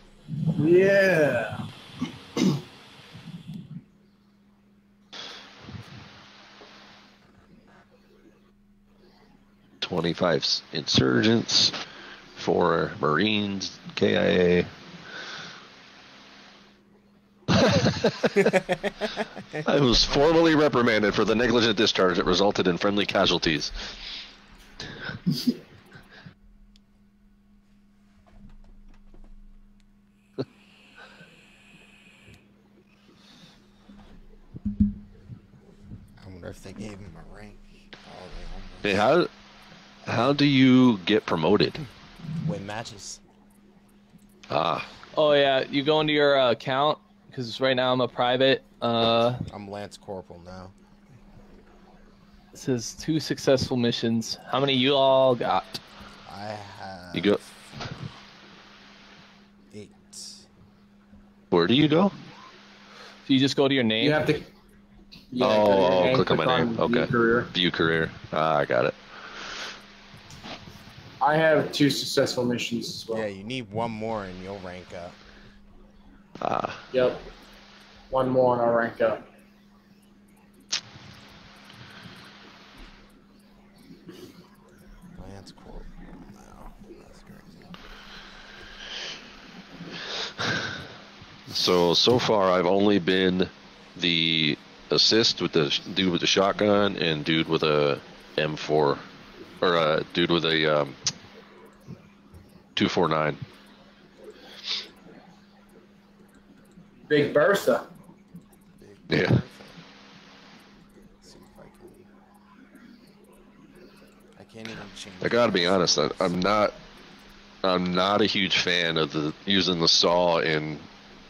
Yeah. Twenty-five insurgents, four Marines, KIA. I was formally reprimanded for the negligent discharge that resulted in friendly casualties. I wonder if they gave him a rank. Oh, Hey, how how do you get promoted? win matches. Ah, Oh yeah, you go into your uh, account because right now I'm a private. Uh, I'm Lance Corporal now. it says two successful missions. How many you all got? I have you go. eight. Where do you go? So you just go to your name. You have to. Yeah, oh, go to your oh, name, click on my name. view Okay. Career. View career. Ah, I got it. I have two successful missions as well. Yeah, you need one more and you'll rank up. Ah, Yep. One more and I'll rank up. Lance Corporal now. That's crazy. so so far I've only been the assist with the dude with the shotgun and dude with a M4 or a dude with a um, 249. Big Bursa. Yeah. Let's see if I can. I can't even change. I gotta be honest. I, I'm not. I'm not a huge fan of the using the saw in